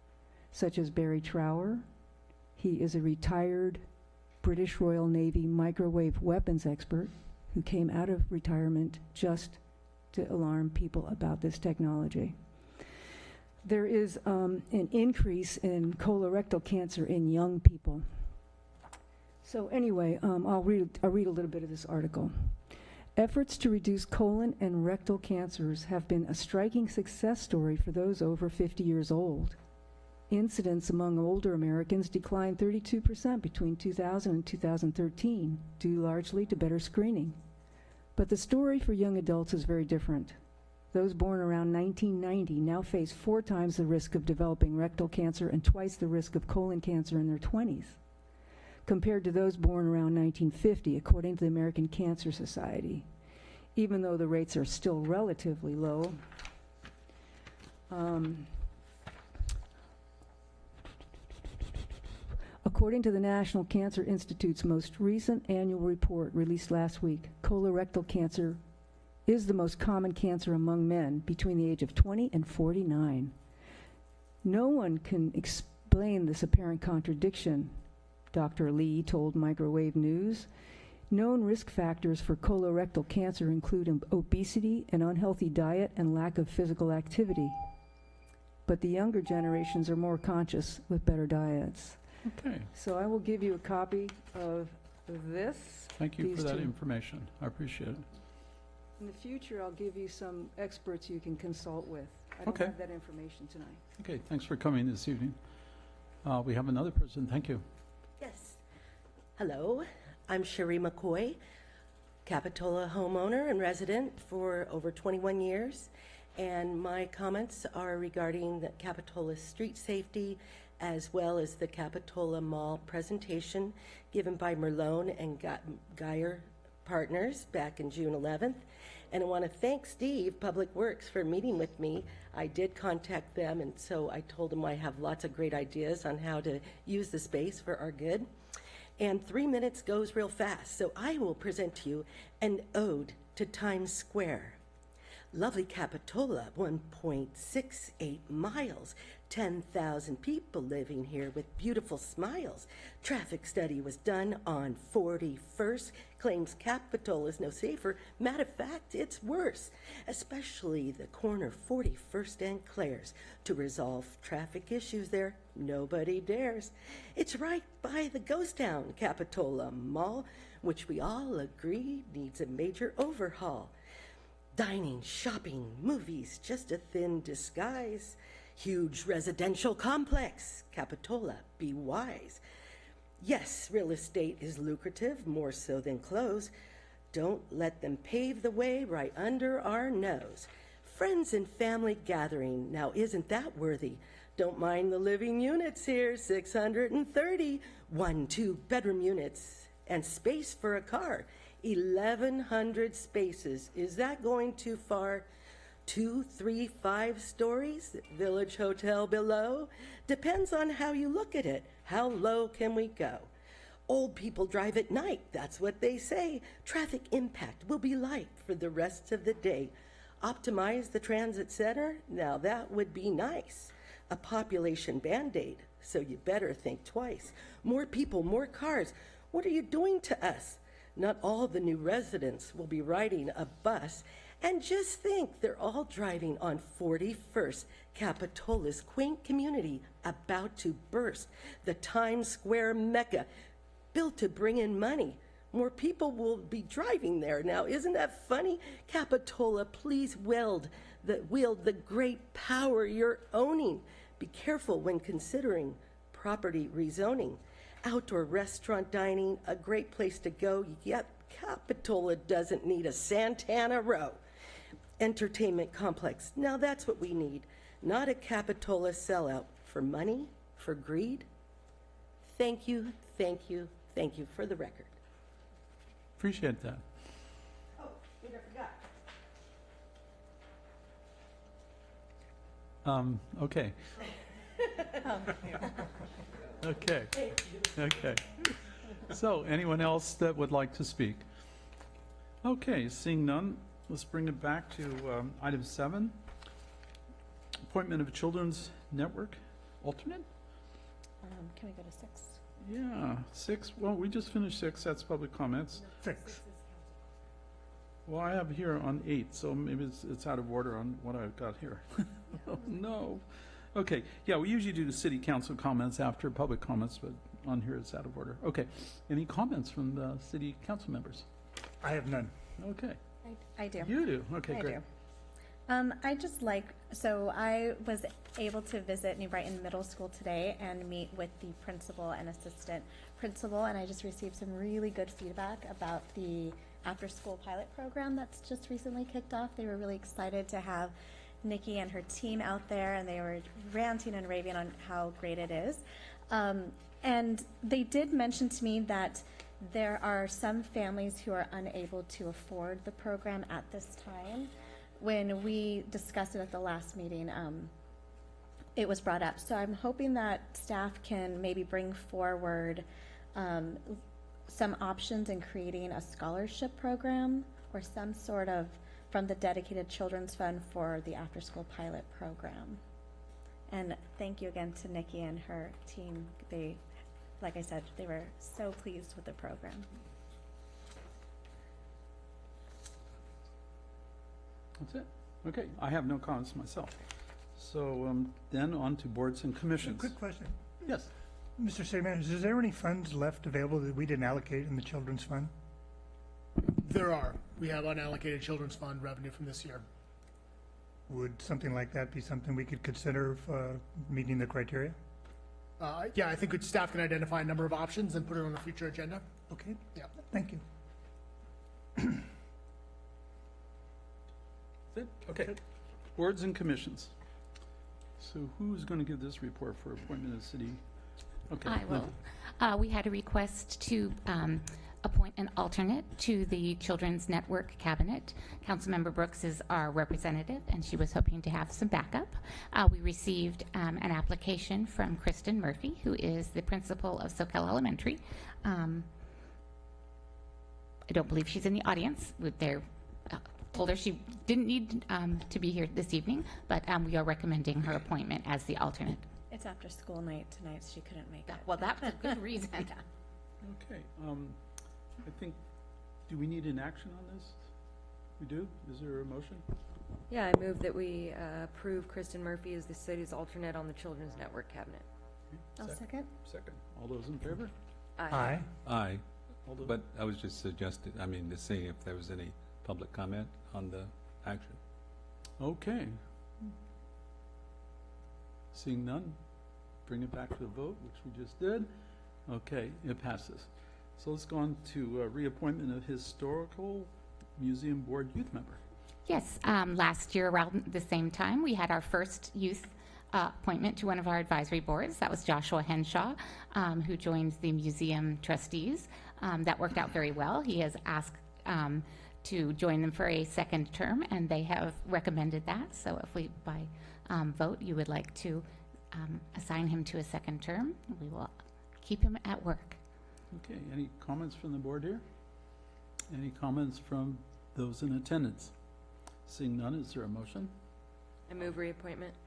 such as Barry Trower. He is a retired British Royal Navy microwave weapons expert who came out of retirement just to alarm people about this technology. There is um, an increase in colorectal cancer in young people. So anyway, um, I'll read I'll read a little bit of this article. Efforts to reduce colon and rectal cancers have been a striking success story for those over 50 years old. Incidence among older Americans declined 32% between 2000 and 2013, due largely to better screening. But the story for young adults is very different. Those born around 1990 now face four times the risk of developing rectal cancer and twice the risk of colon cancer in their 20s, compared to those born around 1950, according to the American Cancer Society. Even though the rates are still relatively low, um, According to the National Cancer Institute's most recent annual report released last week, colorectal cancer is the most common cancer among men between the age of 20 and 49. No one can explain this apparent contradiction, Dr. Lee told Microwave News. Known risk factors for colorectal cancer include obesity, an unhealthy diet, and lack of physical activity. But the younger generations are more conscious with better diets. Okay, So I will give you a copy of this. thank you for that two. information. I appreciate it. In the future, I'll give you some experts you can consult with. I don't Okay. have that information tonight. Okay, thanks for coming this evening. Uh, We have another person, thank you. Yes. Hello. I'm Cherie McCoy, Capitola homeowner and resident for over 21 years. And my comments are regarding the Capitola street safety as well as the Capitola Mall presentation given by Merlone and Ge- Geier Partners back in June 11th. And I want to thank Steve, Public Works, for meeting with me. I did contact them, and so I told them I have lots of great ideas on how to use the space for our good. And three minutes goes real fast, so I will present to you an ode to Times Square. Lovely Capitola, 1.68 miles, 10,000 people living here with beautiful smiles. Traffic study was done on 41st, claims Capitola is no safer. Matter of fact, it's worse, especially the corner 41st and Clares. To resolve traffic issues there, nobody dares. It's right by the ghost town, Capitola Mall, which we all agree needs a major overhaul. Dining, shopping, movies, just a thin disguise. Huge residential complex, Capitola, be wise. Yes, real estate is lucrative, more so than clothes. Don't let them pave the way right under our nose. Friends and family gathering, now isn't that worthy? Don't mind the living units here, 630. One, two bedroom units and space for a car. 1,100 spaces. Is that going too far? Two, three, five stories? Village Hotel below? Depends on how you look at it. How low can we go? Old people drive at night, that's what they say. Traffic impact will be light for the rest of the day. Optimize the transit center? Now that would be nice. A population band aid, so you better think twice. More people, more cars. What are you doing to us? Not all the new residents will be riding a bus. And just think, they're all driving on 41st, Capitola's quaint community about to burst. The Times Square Mecca, built to bring in money. More people will be driving there now. Isn't that funny? Capitola, please wield the, wield the great power you're owning. Be careful when considering property rezoning. Outdoor restaurant dining, a great place to go. Yet Capitola doesn't need a Santana Row. Entertainment complex. Now that's what we need. Not a Capitola sellout for money, for greed. Thank you, thank you, thank you for the record. Appreciate that. Oh, wait, I forgot. Um, okay. Okay, okay. So, anyone else that would like to speak? Okay, seeing none, let's bring it back to um, item seven. Appointment of Children's Network alternate? Um, Can we go to six? Yeah, six, well, we just finished six, that's public comments. Six. Well, I have here on eight, so maybe it's, it's out of order on what I've got here. Oh, no. Okay, yeah, we usually do the city council comments after public comments, but on here it's out of order. Okay, any comments from the city council members? I have none. Okay, I I do. you do, okay, I great. do. Um, I just like, so I was able to visit New Brighton Middle School today and meet with the principal and assistant principal, and I just received some really good feedback about the after-school pilot program that's just recently kicked off. They were really excited to have Nikki and her team out there, and they were ranting and raving on how great it is. Um, and they did mention to me that there are some families who are unable to afford the program at this time. When we discussed it at the last meeting, um, it was brought up. So I'm hoping that staff can maybe bring forward um, some options in creating a scholarship program or some sort of from the dedicated children's fund for the after-school pilot program. And thank you again to Nikki and her team. They, like I said, they were so pleased with the program. That's it. Okay, I have no comments myself. So, um, then on to boards and commissions. Quick question. Yes, Mr. City Manager, is there any funds left available that we didn't allocate in the children's fund? There are. We have unallocated children's fund revenue from this year. Would something like that be something we could consider for meeting the criteria? Uh, yeah, I think staff can identify a number of options and put it on a future agenda. Okay? Yeah. Thank you. That's it? Okay. Boards and commissions. So who's going to give this report for appointment of city? Okay. I will. Linda. Uh, We had a request to um, appoint an alternate to the Children's Network Cabinet. Councilmember Brooks is our representative, and she was hoping to have some backup. Uh, We received um, an application from Kristen Murphy, who is the principal of Soquel Elementary. Um, I don't believe she's in the audience. With their uh, told her she didn't need um, to be here this evening, but um, we are recommending her appointment as the alternate. It's after school night tonight, so she couldn't make it. Well, that's a good reason. Okay, um, I think, do we need an action on this? We do? Is there a motion? Yeah, I move that we uh, approve Kristen Murphy as the city's alternate on the Children's Network Cabinet. I'll second. Second. All those in favor? Aye. Aye, All those- but I was just suggesting, I mean, to see if there was any public comment on the action. Okay. Seeing none, bring it back to the vote, which we just did. Okay, it passes. So let's go on to uh, reappointment of Historical Museum Board Youth Member. Yes, um, last year around the same time, we had our first youth uh, appointment to one of our advisory boards. That was Joshua Henshaw, um, who joined the museum trustees. Um, that worked out very well. He has asked um, to join them for a second term, and they have recommended that. So if we, by um, vote, you would like to um, assign him to a second term, we will keep him at work. Okay, any comments from the board here? Any comments from those in attendance? Seeing none, is there a motion? I move reappointment.